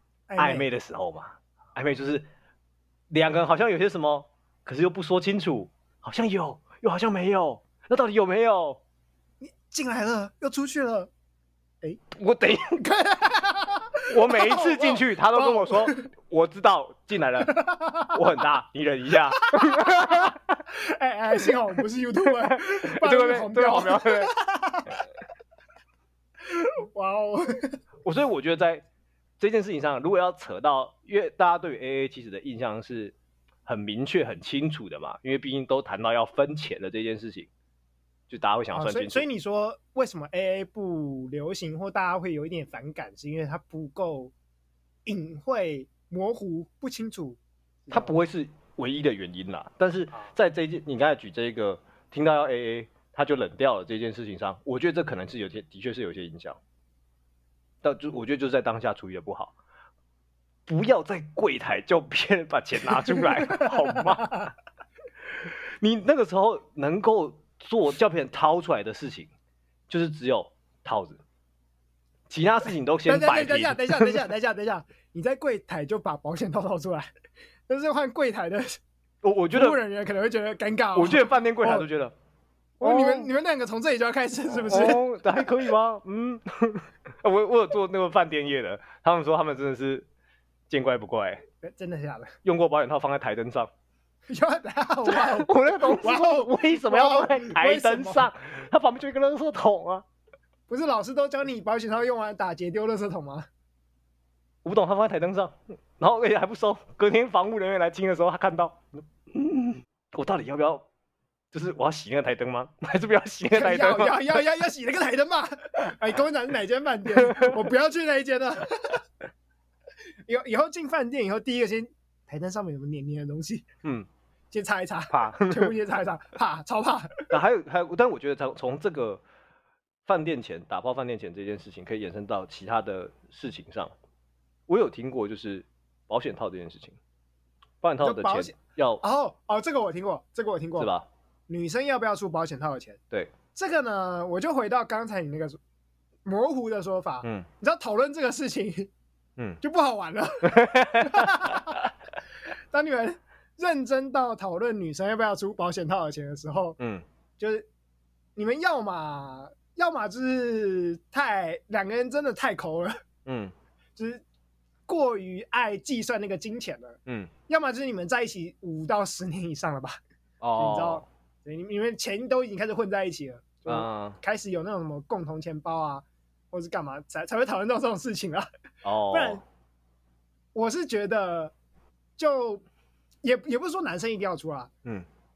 暧昧的时候嘛，暧昧就是两个人好像有些什么。可是又不说清楚，好像有，又好像没有，那到底有没有？你进来了，又出去了，哎，我等一下，我每一次进去，他都跟我说，我知道进来了，我很大，你忍一下。哎哎，幸好我不是 YouTuber，对 不对？对，好苗。哇哦！我所以我觉得在这件事情上，如果要扯到，因为大家对于 AA 其实的印象是。很明确、很清楚的嘛，因为毕竟都谈到要分钱的这件事情，就大家会想要算清楚。啊，所以，所以你说为什么 AA 不流行，或大家会有一点反感，是因为它不够隐晦、模糊、不清楚？它不会是唯一的原因啦。但是在这件，你刚才举这个，听到要 AA，他就冷掉了这件事情上，我觉得这可能是有些，的确是有些影响。但就我觉得就是在当下处理的不好。不要在柜台叫别人把钱拿出来，好吗？你那个时候能够做叫别人掏出来的事情，就是只有套子，其他事情都先摆平。等一下，等一下，等一下，等一下，等一下，你在柜台就把保险套掏出来，但是换柜台的，我我觉得服务人员可能会觉得尴尬。我觉得饭店柜台都觉得，哦，你们你们两个从这里就要开始，是不是？哦，还可以吗？嗯，我我有做那个饭店业的，他们说他们真的是。见怪不怪、欸，真的假的？用过保险套放在台灯上，哇！我那个同事说，为什么要放在台灯上？他旁边就一个垃圾桶啊！不是老师都教你保险套用完打结丢垃圾桶吗？我不懂，他放在台灯上，然后而且还不收。隔天防务人员来清的时候，他看到，嗯，我到底要不要？就是我要洗那个台灯吗？还是不要洗那个台灯？要要要要要洗那个台灯吗？哎，跟我讲是哪间饭店？我不要去那一间了。以以后进饭店以后，第一个先台灯上面有没有黏黏的东西？嗯，先擦一擦，怕，全部先擦一擦，怕，超怕。那还有还有，但我觉得从从这个饭店钱打包饭店钱这件事情可以延伸到其他的事情上。我有听过，就是保险套这件事情，保险套的钱要哦哦，这个我听过，这个我听过，是吧？女生要不要出保险套的钱？对，这个呢，我就回到刚才你那个模糊的说法，嗯，你知道讨论这个事情，嗯，就不好玩了。当你们认真到讨论女生要不要出保险套的钱的时候，嗯，就是你们要么要么就是太两个人真的太抠了，嗯，就是。过于爱计算那个金钱了，嗯，要么就是你们在一起五到十年以上了吧，哦，你知道，你你们钱都已经开始混在一起了，嗯，开始有那种什么共同钱包啊，或是干嘛才才会讨论到这种事情啊，哦，不然我是觉得就也也不是说男生一定要出啊，嗯，